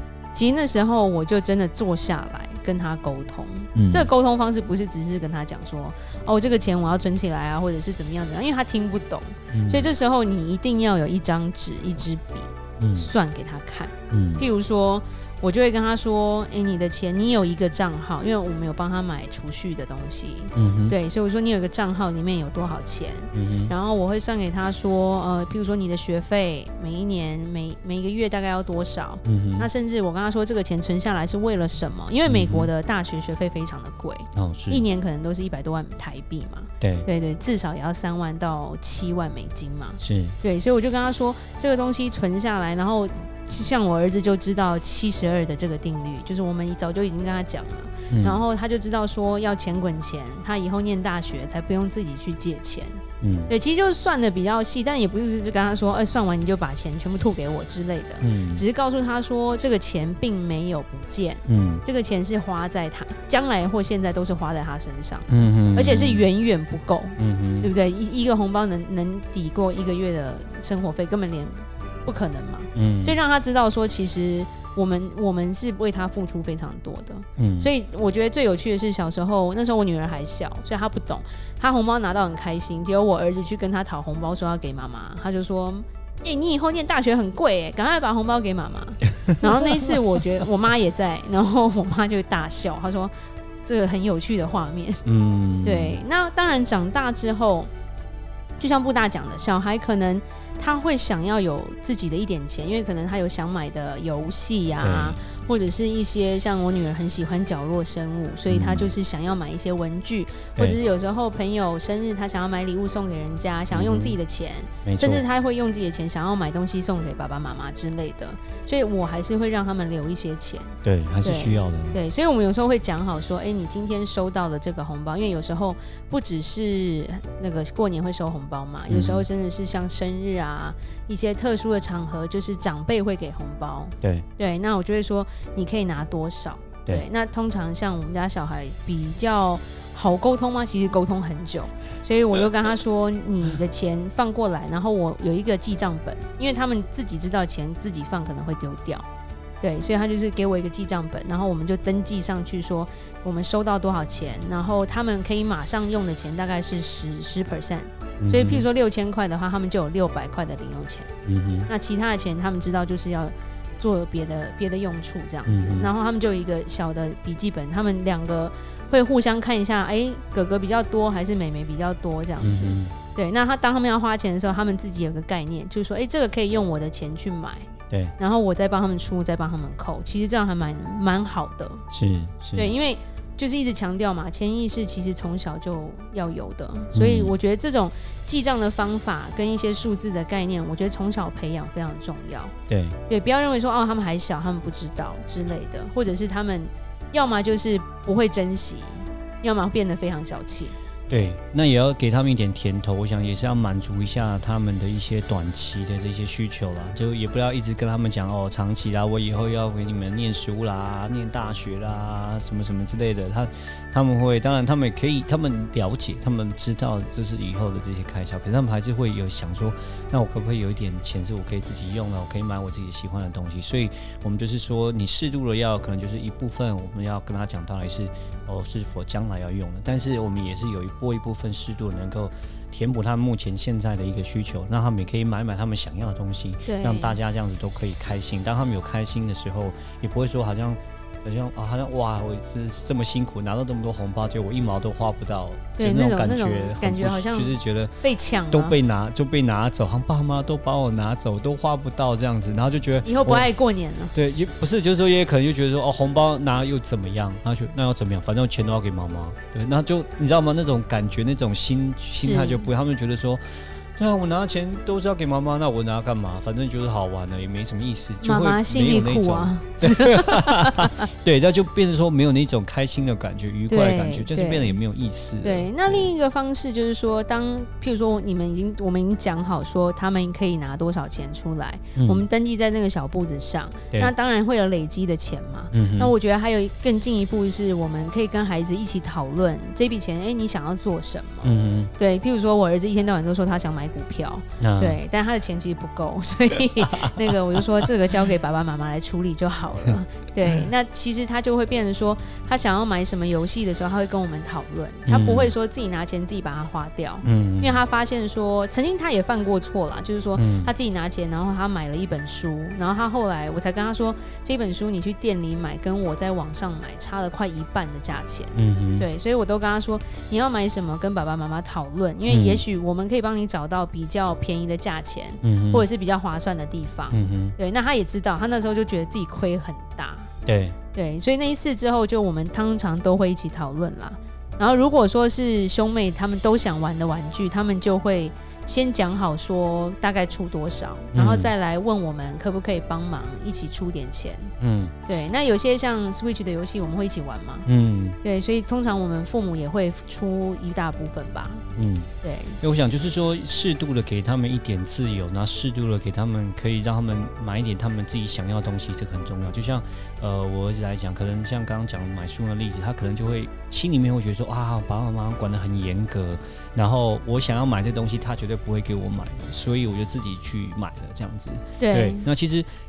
其实那时候我就真的坐下来跟他沟通。嗯，这个沟通方式不是只是跟他讲说，哦，这个钱我要存起来啊，或者是怎么样怎么样，因为他听不懂。嗯，所以这时候你一定要有一张纸、一支笔，嗯，算给他看。嗯，譬如说。我就会跟他说：“哎，你的钱，你有一个账号，因为我们有帮他买储蓄的东西，嗯哼，对，所以我说你有一个账号，里面有多少钱，嗯哼，然后我会算给他说，呃，譬如说你的学费每一年每每一个月大概要多少，嗯哼，那甚至我跟他说这个钱存下来是为了什么？因为美国的大学学费非常的贵，哦，是，一年可能都是一百多万台币嘛，对，对对，至少也要三万到七万美金嘛，是，对，所以我就跟他说这个东西存下来，然后。像我儿子就知道七十二的这个定律，就是我们早就已经跟他讲了，嗯、然后他就知道说要钱滚钱，他以后念大学才不用自己去借钱。嗯，对，其实就是算的比较细，但也不是就跟他说，哎，算完你就把钱全部吐给我之类的。嗯，只是告诉他说这个钱并没有不见，嗯，这个钱是花在他将来或现在都是花在他身上，嗯嗯，而且是远远不够，嗯嗯，对不对？一一个红包能能抵过一个月的生活费，根本连。不可能嘛？嗯，所以让他知道说，其实我们我们是为他付出非常多的。嗯，所以我觉得最有趣的是小时候，那时候我女儿还小，所以她不懂，她红包拿到很开心。结果我儿子去跟她讨红包，说要给妈妈，他就说：“哎、欸，你以后念大学很贵，哎，赶快把红包给妈妈。” 然后那一次，我觉得我妈也在，然后我妈就大笑，她说：“这个很有趣的画面。”嗯，对。那当然长大之后，就像布大讲的，小孩可能。他会想要有自己的一点钱，因为可能他有想买的游戏呀，或者是一些像我女儿很喜欢角落生物，所以她就是想要买一些文具，嗯、或者是有时候朋友生日，她想要买礼物送给人家，想要用自己的钱，嗯、甚至她会用自己的钱想要买东西送给爸爸妈妈之类的，所以我还是会让他们留一些钱。对，还是需要的。对，所以我们有时候会讲好说，哎，你今天收到了这个红包，因为有时候不只是那个过年会收红包嘛，有时候真的是像生日啊，一些特殊的场合，就是长辈会给红包。对对，那我就会说，你可以拿多少？对，对，那通常像我们家小孩比较好沟通吗？其实沟通很久，所以我就跟他说，你的钱放过来，然后我有一个记账本，因为他们自己知道钱自己放可能会丢掉。对，所以他就是给我一个记账本，然后我们就登记上去说我们收到多少钱，然后他们可以马上用的钱大概是十十 percent，所以譬如说六千块的话，他们就有六百块的零用钱。嗯哼，那其他的钱他们知道就是要做别的别的用处这样子，然后他们就有一个小的笔记本，他们两个会互相看一下，哎，哥哥比较多还是妹妹比较多这样子。对，那他当他们要花钱的时候，他们自己有个概念，就是说，哎，这个可以用我的钱去买。对，然后我再帮他们出，再帮他们扣，其实这样还蛮蛮好的。是是，对，因为就是一直强调嘛，潜意识其实从小就要有的，所以我觉得这种记账的方法跟一些数字的概念，我觉得从小培养非常重要。对对，不要认为说哦，他们还小，他们不知道之类的，或者是他们要么就是不会珍惜，要么变得非常小气。对，那也要给他们一点甜头，我想也是要满足一下他们的一些短期的这些需求啦，就也不要一直跟他们讲哦，长期啦，我以后要给你们念书啦、念大学啦，什么什么之类的。他他们会，当然他们也可以，他们了解，他们知道这是以后的这些开销，可是他们还是会有想说，那我可不可以有一点钱是我可以自己用的，我可以买我自己喜欢的东西。所以我们就是说，你适度的要，可能就是一部分我们要跟他讲到底是哦，是否将来要用的，但是我们也是有一。拨一部分适度能够填补他们目前现在的一个需求，让他们也可以买买他们想要的东西，让大家这样子都可以开心。当他们有开心的时候，也不会说好像。好像啊，好像哇，我是这么辛苦拿到这么多红包，结果我一毛都花不到，对那种感觉，感觉好像就是觉得被抢，都被拿就被拿走，好像爸妈都把我拿走，都花不到这样子，然后就觉得以后不爱过年了。对，也不是，就是说也可能就觉得说哦，红包拿又怎么样？然后就那又怎么样？反正钱都要给妈妈。对，那就你知道吗？那种感觉，那种心心态就不会，他们觉得说。对啊，我拿钱都是要给妈妈，那我拿干嘛？反正就是好玩的，也没什么意思。妈妈心里苦啊。对，那就变成说没有那种开心的感觉、愉快的感觉，就是变得也没有意思。对，那另一个方式就是说，当譬如说你们已经我们已经讲好说他们可以拿多少钱出来，嗯、我们登记在那个小簿子上，对那当然会有累积的钱嘛。嗯、那我觉得还有更进一步是，我们可以跟孩子一起讨论这笔钱，哎，你想要做什么？嗯对，譬如说我儿子一天到晚都说他想买。股票，嗯、对，但他的钱其实不够，所以那个我就说这个交给爸爸妈妈来处理就好了。对，那其实他就会变成说，他想要买什么游戏的时候，他会跟我们讨论，他不会说自己拿钱自己把它花掉。嗯，因为他发现说，曾经他也犯过错啦，就是说他自己拿钱，然后他买了一本书，然后他后来我才跟他说，这本书你去店里买，跟我在网上买差了快一半的价钱。嗯哼，对，所以我都跟他说，你要买什么，跟爸爸妈妈讨论，因为也许我们可以帮你找到。到比较便宜的价钱，嗯、或者是比较划算的地方，嗯、哼对，那他也知道，他那时候就觉得自己亏很大，对对，所以那一次之后，就我们通常都会一起讨论啦。然后如果说是兄妹他们都想玩的玩具，他们就会。先讲好说大概出多少，然后再来问我们可不可以帮忙一起出点钱。嗯，对。那有些像 Switch 的游戏，我们会一起玩嘛？嗯，对。所以通常我们父母也会出一大部分吧。嗯，对。那我想就是说，适度的给他们一点自由，然后适度的给他们可以让他们买一点他们自己想要的东西，这个很重要。就像呃，我儿子来讲，可能像刚刚讲买书的例子，他可能就会心里面会觉得说啊，爸爸妈妈管得很严格，然后我想要买这东西，他绝对。不会给我买了，所以我就自己去买了这样子。对，对，那其实，